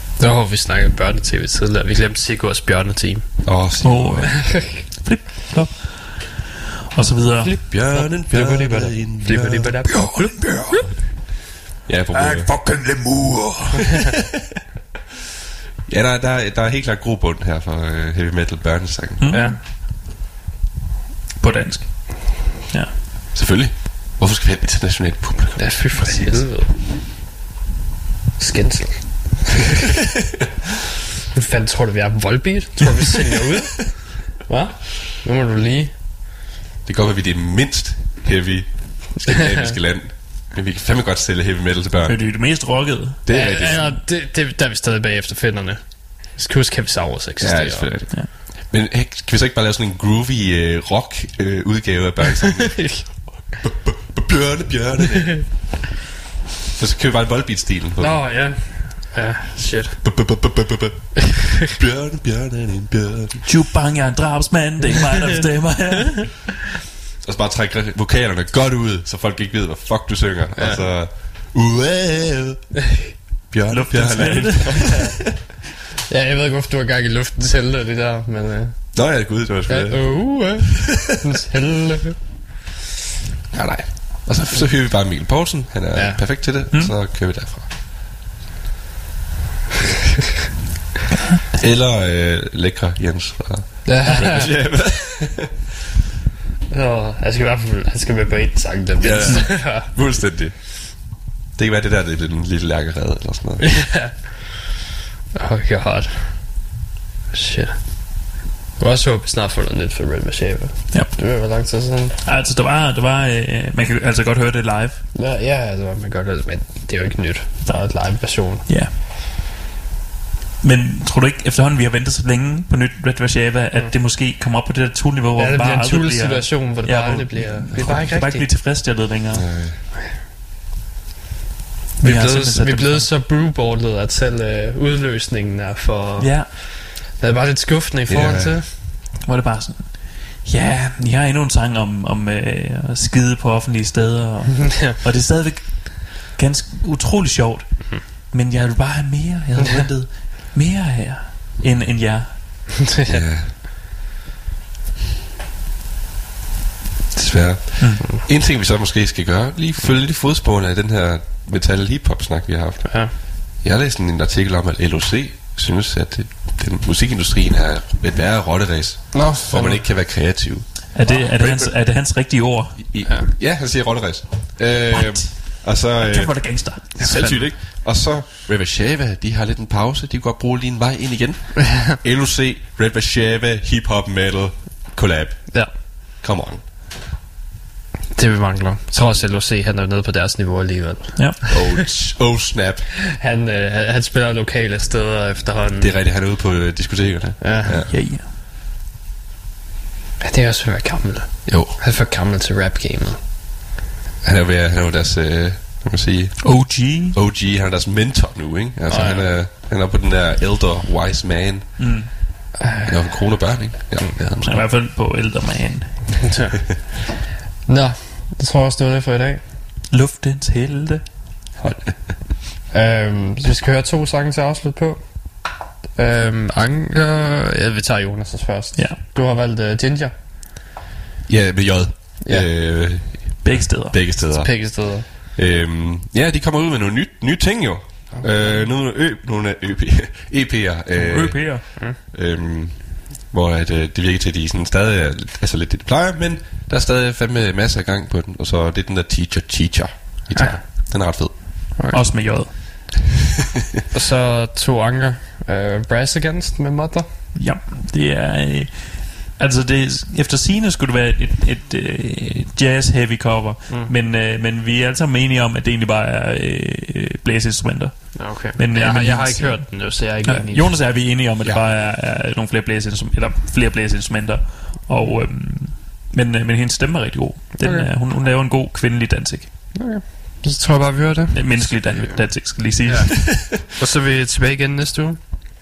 Nå, vi snakkede om børnetv tidligere. Vi glemte Sigurds bjørneteam. Åh, oh, Og, flip, flop. Og så videre. Bjørnen, bjørnen, bjørnen, Ja, på fucking lemur. Ja, der, der, der er helt klart grobund her for uh, heavy metal børnesangen. Mm. Ja. På dansk. Ja. Selvfølgelig. Hvorfor skal vi have et internationalt publikum? Ja, fy for helvede. Skændsel. Hvad fanden tror du, vi er på Volbeat? Tror du, vi sælger ud? Hvad? Nu må du lige... Det kan godt være, at vi er det mindst heavy skandinaviske land. Men vi kan fandme godt sælge heavy metal til børn. Men det er det mest rockede. Det er ja, rigtigt. ja, det, det, der er vi stadig bagefter finderne. Vi skal huske, Kevsaurus Ja, eksisterer. det er selvfølgelig rigtigt. Men hey, kan vi så ikke bare lave sådan en groovy uh, rock uh, udgave af børnesangen? bjørne, bjørne. Så så kører vi bare boldbeat-stilen på. Nå, ja. Ja, shit. Bjørne, bjørne, en bjørne. Chubang er en drabsmand, det er ikke mig, der bestemmer. Og så bare trække vokalerne godt ud, så folk ikke ved, hvad fuck du synger. Ja. Og så... Uæh. Bjørne, Luftens bjørne. helte. Ja, jeg ved ikke, hvorfor du er gang i luftens helte og det der, men... Uh, Nå ja, gud, det var sgu ja, det. uh, helte. Ja, nej. Og så, så hører vi bare Mikkel Poulsen. Han er ja. perfekt til det. Mm. Så kører vi derfra. Eller øh, lækre Jens fra Ja, ja. Nå, han skal i hvert fald han skal med på et sang, der Ja, ja. Fuldstændig. Det kan være det der, det er den lille lærkerede eller sådan noget. Oh god. Shit. Jeg også håbe, snart får noget nyt for Red Machete. Ja. Det være lang tid siden. Altså, der var, der var øh, man kan altså godt høre det live. Ja, ja altså, man kan godt høre det, men det er jo ikke nyt. Der er et live version. Ja. Men tror du ikke, efterhånden vi har ventet så længe på nyt Red Vashava, at det måske kommer op på det der tool-niveau, hvor Ja, det bare bliver en tool-situation, hvor det bare aldrig bliver- bliver bare ikke det bare ikke rigtigt. blive tilfredsstillet længere. Øh, Vi er har blevet, vi er det blevet så brewballet, at selv øh, udløsningen er for... Ja, Det er bare lidt skuffende i forhold Ja. til. hvor det bare sådan... Ja, I har endnu en sang om, om øh, at skide på offentlige steder, og, ja. og det er stadigvæk ganske utrolig sjovt. Men jeg vil bare have mere. Jeg havde ventet mere her, end, end jer. ja. Desværre. Mm. En ting, vi så måske skal gøre, lige følge lidt i fodsporene af den her metal hip-hop snak, vi har haft. ja. Jeg har læst en artikel om, at LOC synes, at det, den musikindustrien er et værre rotteræs, Nå, hvor man ikke kan være kreativ. Er det, er det, hans, er det hans rigtige ord? I, ja. ja, han siger rotteræs. Øh, og så... Kæft, Øh, hvor er det gangster. Selvsygt, ikke? Og så Revashava, de har lidt en pause. De kan godt bruge lige en vej ind igen. LOC, Revashava, Hip Hop Metal, Collab. Ja. Come on. Det vi mangler. Jeg tror også, LOC, han er nede på deres niveau alligevel. Ja. Oh, oh snap. Han, øh, han- han spiller lokale steder efterhånden. Det er rigtigt, han er ude på øh, diskotekerne. Ja. Ja. Ja, ja. ja. det er også for gammel. Jo, Han er for gammel til rap-gamet. han er jo, ved, han er jo deres, øh, kan man sige, OG. OG, han er deres mentor nu, ikke? Altså, Åh, ja. han, er, han er på den der elder wise man. Mm. Han er en krone og børn, ikke? Ja, det er han I måske. hvert fald på ældre man. Nå, det tror jeg også, det var det for i dag. Luftens helte. Øhm, så vi skal høre to sange til at afslutte på. Øhm, Anker... Ja, vi tager Jonas' først. Ja. Du har valgt uh, Ginger. Ja, med J. Ja. Øh, Begge steder. begge steder. Begge steder. Øhm, ja, de kommer ud med nogle nye, nye ting jo. Øh, nogle, ø, nogle af øp, EP'er. Øh, ØP'er. øhm, hvor at, øh, det virker til, at de sådan stadig er altså lidt det, de plejer, men der er stadig fandme masser af gang på den. Og så det er den der Teacher Teacher guitar. Ja. Den er ret fed. Også med J. Og så to Anker. Uh, Brass Against med Mother. Ja, det er... Øh, altså, det, efter sine skulle det være et, et, et, et jazz-heavy cover, mm. men, øh, men vi er alle sammen enige om, at det egentlig bare er øh, blæseinstrumenter. Okay. Men, Men, jeg, øh, men jeg har ikke hørt den, så jeg er ikke Ja, enig. Jonas er vi enige om, at det Ja. bare er, er nogle flere blæseinstrumenter, eller flere blæseinstrumenter. Og, øhm, men, øh, men hendes stemme er rigtig god. Den, Okay. okay. hun, hun laver en god kvindelig dansik. Okay. Så tror jeg bare, vi hører det. Øh, Menneskelig dan- dansik, skal lige sige. Ja. Og så er vi tilbage igen næste uge.